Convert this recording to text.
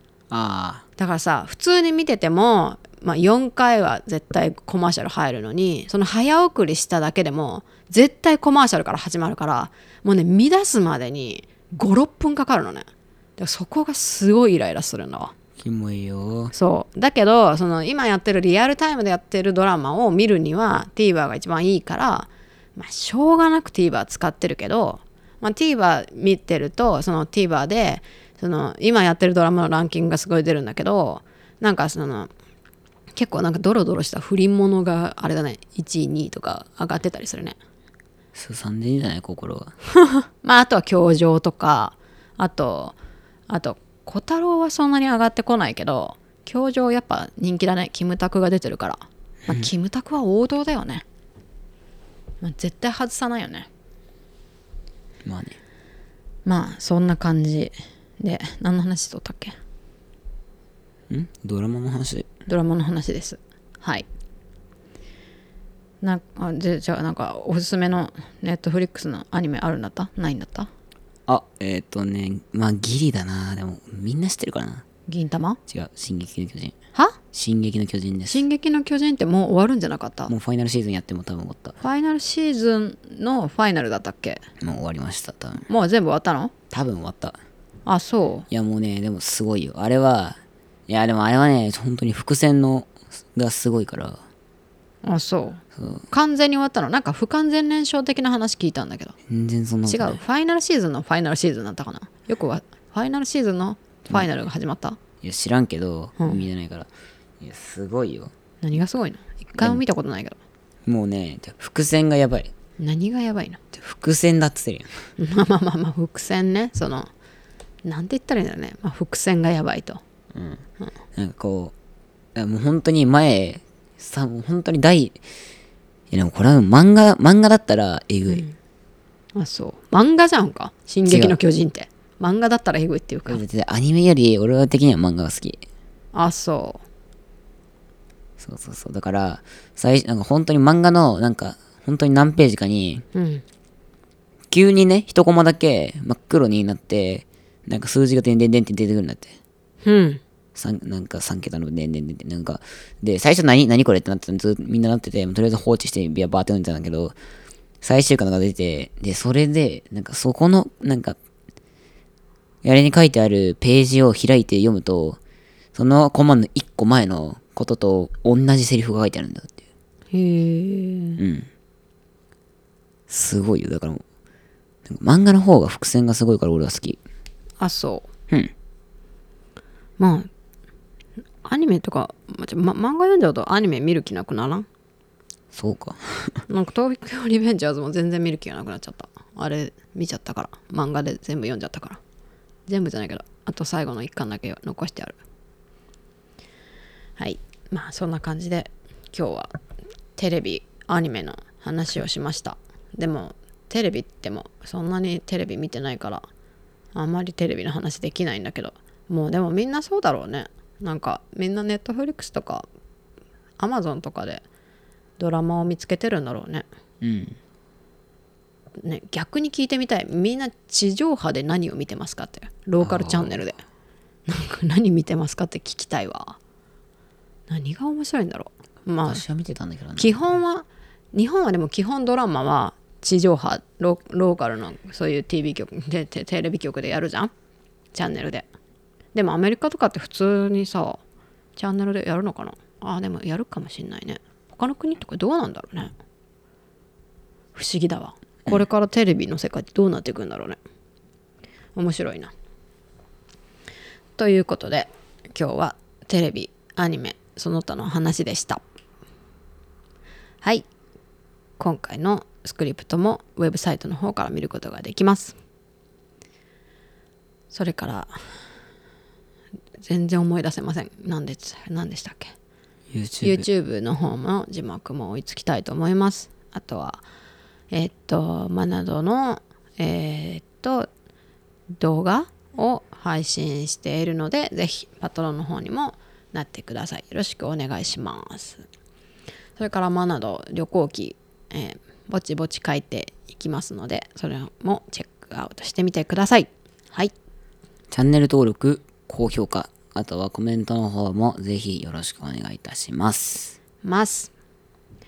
あだからさ普通に見てても、まあ、4回は絶対コマーシャル入るのにその早送りしただけでも絶対コマーシャルから始まるからもうね見出すまでに56分かかるのねだからそこがすごいイライラするんだわあ。キモいよ。そうだけどその今やってるリアルタイムでやってるドラマを見るには TVer が一番いいから、まあ、しょうがなく TVer 使ってるけど、まあ、TVer 見てるとその TVer でその今やってるドラマのランキングがすごい出るんだけどなんかその結構なんかドロドロした不倫ものがあれだね1位2位とか上がってたりするねすさんでんじゃない心が。 まああとは教場とかあとあと小太郎はそんなに上がってこないけど教場やっぱ人気だねキムタクが出てるから、まあ、キムタクは王道だよね、まあ、絶対外さないよねまあね。まあそんな感じで何の話しとったっけんドラマの話。ドラマの話ですはいなんあじゃじゃあなんかおすすめのネットフリックスのアニメあるんだったないんだったあ、えっ、ー、とね、まあギリだな。でも、みんな知ってるからな。銀玉違う。進撃の巨人。は進撃の巨人です。進撃の巨人ってもう終わるんじゃなかったもうファイナルシーズンやっても多分終わった。ファイナルシーズンのファイナルだったっけもう終わりました、多分。もう全部終わったの多分終わった。あそいやもうね、でもすごいよ。あれは、いやでもあれはね、本当に伏線の、がすごいから。うあそうそう完全に終わったのなんか不完全燃焼的な話聞いたんだけど全然そんなこ違とないうファイナルシーズンのファイナルシーズンだったかなよくはファイナルシーズンのファイナルが始まったいや知らんけど、うん見てないからいやすごいよ何がすごいの一回も見たことないけどもうねてか伏線がやばい何がやばいのてか伏線だっつってるまあまあまあまあ伏線ねそのなんて言ったらいいんだろうね、まあ、伏線がやばいとやん、うん、なんかこういやもう本当に前さもう本当に第いやでもこれは漫画漫画だったらえぐい、あそう漫画じゃんか「進撃の巨人」って漫画だったらえぐいっていうかだってアニメより俺は的には漫画が好きあそうそうそうそうだから最なんか本当に漫画のなんか本当に何ページかにうん、急にね一コマだけ真っ黒になってなんか数字がでんでんでんって出てくるんだってうん、三なんか3桁のでんでんでんでんなんか、で、最初何、何これってなってたのずっとみんななってて、もうとりあえず放置して、ビアバーって読んでたんだけど、最終巻が出て、で、それで、なんかそこの、なんか、あれに書いてあるページを開いて読むと、そのコマの1個前のことと同じセリフが書いてあるんだっていう。へえうん。すごいよ。だからもう、なんか漫画の方が伏線がすごいから俺は好き。あそううん。まあアニメとか、まちょま、漫画読んじゃうとアニメ見る気なくならんそうか。なんか「東京リベンジャーズ」も全然見る気がなくなっちゃったあれ見ちゃったから漫画で全部読んじゃったから全部じゃないけどあと最後の一巻だけ残してあるはいまあそんな感じで今日はテレビアニメの話をしましたでもテレビってもそんなにテレビ見てないからあんまりテレビの話できないんだけどもうでもみんなそうだろうねなんかみんなネットフリックスとかアマゾンとかでドラマを見つけてるんだろうねうん。ね逆に聞いてみたいみんな地上波で何を見てますかってローカルチャンネルでなんか何見てますかって聞きたいわ何が面白いんだろうまあ私は見てたんだけどね。基本は日本はでも基本ドラマは地上波ロローカルのそういう TV 局でテテレビ局でやるじゃんチャンネルででもアメリカとかって普通にさチャンネルでやるのかなあーでもやるかもしんないね他の国とかどうなんだろうね不思議だわこれからテレビの世界ってどうなっていくんだろうね面白いなということで今日はテレビアニメその他の話でしたはい今回のスクリプトもウェブサイトの方から見ることができますそれから全然思い出せません何で何でしたっけ YouTube。 YouTube の方も字幕も追いつきたいと思いますあとはえっとマナドのえっと動画を配信しているのでぜひパトロンの方にもなってくださいよろしくお願いしますそれからマナド旅行記、えーぼちぼち書いていきますのでそれもチェックアウトしてみてくださいはいチャンネル登録、高評価、あとはコメントの方もぜひよろしくお願いいたします。ます